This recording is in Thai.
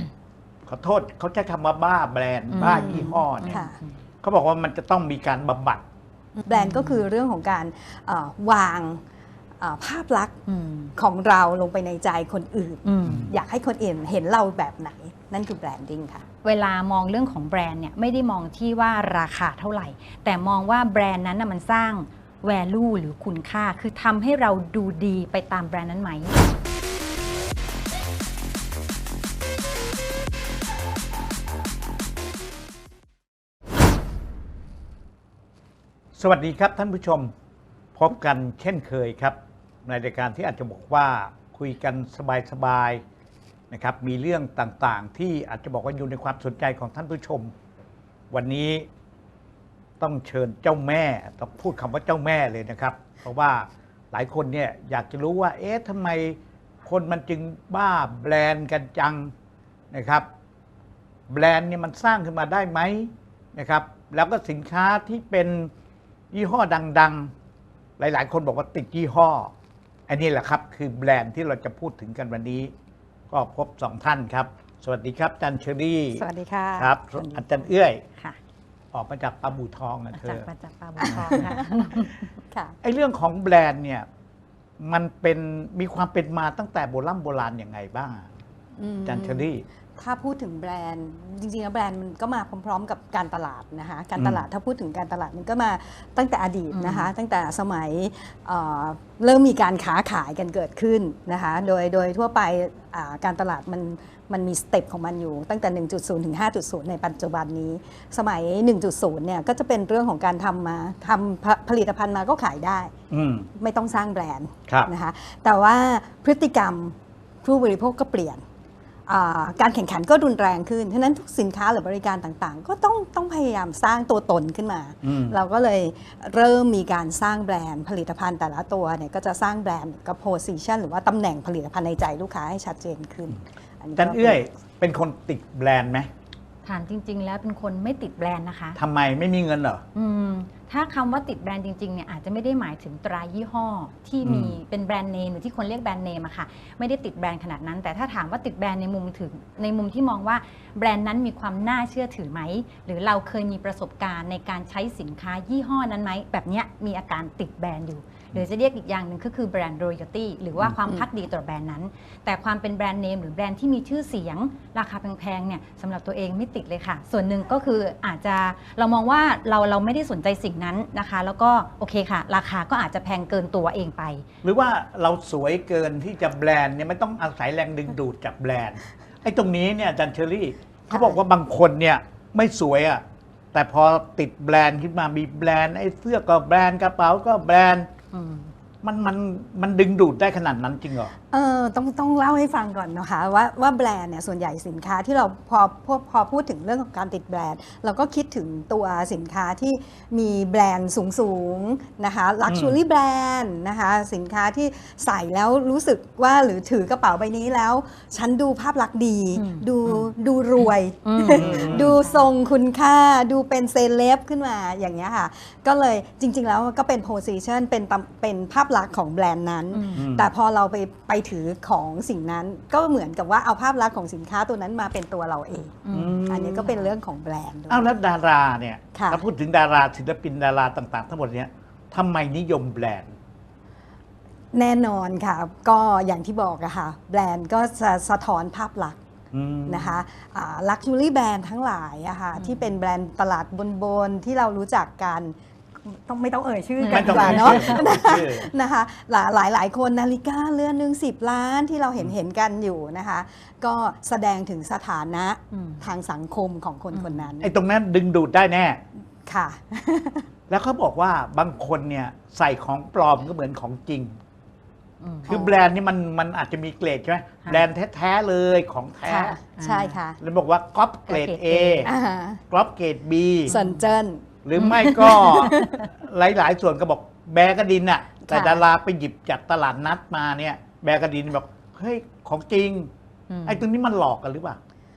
ขอโทษเขาใช้คำว่าบ้าแบรนด์อืมบ้ายี่ห้อเนี่ยค่ะ เขาบอกว่ามันจะต้องมีการบำบัด แบรนด์ก็คือเรื่องของการเอ่อวางเอ่อภาพลักษณ์อืมของเราลงไปในใจคนอื่น อืม อยากให้คนอื่นเห็นเราแบบไหน นั่นคือแบรนดิ้งค่ะ เวลามองเรื่องของแบรนด์เนี่ยไม่ได้มองที่ว่าราคาเท่าไหร่ แต่มองว่าแบรนด์นั้นนะมันสร้าง value หรือคุณค่า คือทำให้เราดูดีไปตามแบรนด์นั้นไหม สวัสดีครับท่านผู้ชมพบกันเช่นเคยครับ ในรายการที่อาจจะบอกว่าคุยกันสบายๆนะครับ มีเรื่องต่างๆ ที่อาจจะบอกว่าอยู่ในความสนใจของท่านผู้ชม วันนี้ต้องเชิญเจ้าแม่ต้องพูดคำว่าเจ้าแม่เลยนะครับ เพราะว่าหลายคนเนี่ยอยากจะรู้ว่า เอ๊ะทำไมคนมันจึงบ้าแบรนด์กันจังนะครับ แบรนด์เนี่ยมันสร้างขึ้นมาได้ไหมนะครับ แล้วก็สินค้าที่เป็น ยี่ห้อดัง ๆ หลาย ๆ คนบอกว่าติดยี่ห้อ อันนี้แหละครับ คือแบรนด์ที่เราจะพูดถึงกันวันนี้ ก็พบสองท่านครับ สวัสดีครับอาจันเชอรี่สวัสดีค่ะครับสวัสดีอาจารย์เอื้อย ค่ะ ออกมาจากปลาบูทองนะเธจากอประจักษ์ปลาบุญทองค่ะ ค่ะ ไอ้เรื่องของแบรนด์เนี่ย มันเป็นมีความเป็นมาตั้งแต่โบราณโบราณยังไงบ้างอะอืมอาจันเชอรี่ ถ้าพูดถึงแบรนด์ จริงๆแล้วแบรนด์มันก็มาพร้อม ๆ กับการตลาดนะคะการตลาดถ้าพูดถึงการตลาดมันก็มาตั้งแต่อดีตนะคะ ตั้งแต่สมัยเอ่อเริ่มมีการค้าขายกันเกิดขึ้นนะคะโดยโดยทั่วไปอ่าการตลาดมันมันมีสเต็ปของมันอยู่ตั้งแต่ 1.0 ถึง 5.0 ในปัจจุบันนี้ สมัย 1.0 เนี่ยก็จะเป็นเรื่องของการทำมาทำผผลิตภัณฑ์มาก็ขายได้อืมไม่ต้องสร้างแบรนด์ครับนะคะแต่ว่าพฤติกรรมผู้บริโภคก็เปลี่ยนอ่า การแข่งขันก็รุนแรงขึ้น ฉะนั้นทุกสินค้าหรือบริการต่างๆ ก็ต้องต้องพยายามสร้างตัวตนขึ้นมาอืมเราก็เลยเริ่มมีการสร้างแบรนด์ผลิตภัณฑ์แต่ละตัวเนี่ยก็จะสร้างแบรนด์กับโพสิชันหรือว่าตำแหน่งผลิตภัณฑ์ในใจลูกค้าให้ชัดเจนขึ้นนนี้อาจันก็เอื้อยเป็นคนติดแบรนด์ไหม ถามจริง ๆ แล้วเป็นคนไม่ติดแบรนด์นะคะ ทำไมไม่มีเงินเหรอ อืมถ้าคำว่าติดแบรนด์จริงๆเนี่ยอาจจะไม่ได้หมายถึงตรายี่ห้อที่มีอืม เป็นแบรนด์เนมหรือที่คนเรียกแบรนด์เนมอะค่ะ ไม่ได้ติดแบรนด์ขนาดนั้น แต่ถ้าถามว่าติดแบรนด์ในมุมถึงในมุมที่มองว่าแบรนด์นั้นมีความน่าเชื่อถือไหม หรือเราเคยมีประสบการณ์ในการใช้สินค้ายี่ห้อนั้นไหมแบบเนี้ยมีอาการติดแบรนด์อยู่ หรือจะเรียกอีกอย่างหนึ่งก็คือแบรนด์ royalty หรือว่าความพักดีต่อแบรนด์นั้น แต่ความเป็นแบรนด์เนมหรือแบรนด์ที่มีชื่อเสียง ราคาแพงๆเนี่ยสำหรับตัวเองไม่ติดเลยค่ะ ส่วนหนึ่งก็คืออาจจะเรามองว่าเราเราไม่ได้สนใจสิ่งนั้นนะคะ แล้วก็โอเคค่ะ ราคาก็อาจจะแพงเกินตัวเองไป หรือว่าเราสวยเกินที่จะแบรนด์เนี่ยไม่ต้องอาศัยแรงดึงดูดจากแบรนด์ไอ้ตรงนี้เนี่ยอาจันเชอรี่เขาบอกว่าบางคนเนี่ยไม่สวยอะ่ะแต่พอติดแบรนด์ขึ้นมามีแบรนด์ไอ้เสื้อก็แบรนด์กระเป๋าก็แบรนด์ อื มมันมันมันดึงดูดได้ขนาดนั้นจริงเหรอ เออต้องต้องเล่าให้ฟังก่อนนะคะว่าว่าแบรนด์เนี่ยส่วนใหญ่สินค้าที่เราพอพอพอพูดถึงเรื่องของการติดแบรนด์ เราก็คิดถึงตัวสินค้าที่มีแบรนด์สูงสูงๆนะคะ luxury แบรนด์นะคะสินค้าที่ใส่แล้วรู้สึกว่าหรือถือกระเป๋าใบนี้แล้ว ฉันดูภาพลักษณ์ดีอืมดูดูรวยอืมดูทรงคุณค่าดูเป็นเซเลบขึ้นมาอย่างเงี้ยค่ะ ก็เลยจริง ๆ แล้วมันก็เป็น position เป็นตำเป็นภาพลักษณ์ของแบรนด์นั้นอืมอืมแต่พอเราไปไปถือของสิ่งนั้น ก็เหมือนกับว่าเอาภาพลักษณ์ของสินค้าตัวนั้นมาเป็นตัวเราเองอืมอันนี้ก็เป็นเรื่องของแบรนด์ด้วยอ้าวแล้วดาราเนี่ยค่ะถ้าพูดถึงดาราศิลปินดาราต่าง ๆ ทั้งหมดเนี่ยทำไมนิยมแบรนด์แน่นอนค่ะ ก็อย่างที่บอกอะค่ะแบรนด์ก็จะสะท้อนภาพลักษณ์อืมนะคะลักชัวรี่แบรนด์ทั้งหลายอะค่ะที่เป็นแบรนด์ตลาดบนๆที่เรารู้จักกัน ต้องไม่ต้องเอ่ยชื่อกัไม่นต้องดีกว่าเอ่ยเนาะชื่อไม่ต้องเอ่ยชื่อ นะคะหลายหลายหลายคนนาฬิกาเรือนหนึ่งสิบล้านที่เราเห็นเห็นกันอยู่นะคะ ก็แสดงถึงสถานะอืม ทางสังคมของคนคนนั้นไอ้ตรงนั้นดึงดูดได้แน่ ค่ะ แล้วเขาบอกว่าบางคนเนี่ยใส่ของปลอมก็เหมือนของจริง อืม คือแบรนด์นี่มันมันอาจจะมีเกรดใช่ไหมค่ะแบรนด์แท้ๆเลยของแท้ ค่ะ ใช่ค่ะแล้วบอกว่าก๊อปเกรด A อ่าก๊อปเกรด B สนเจิ้น หรือไม่ก็ หลาย ๆ ส่วนก็บอกแบร์กระดินอะแต่ค่ะดาราไปหยิบจากตลาดนัดมาเนี่ย แบร์กระดินบอกเฮ้ยของจริงอืมไอ้ตรงนี้มันหลอกกันหรือเปล่า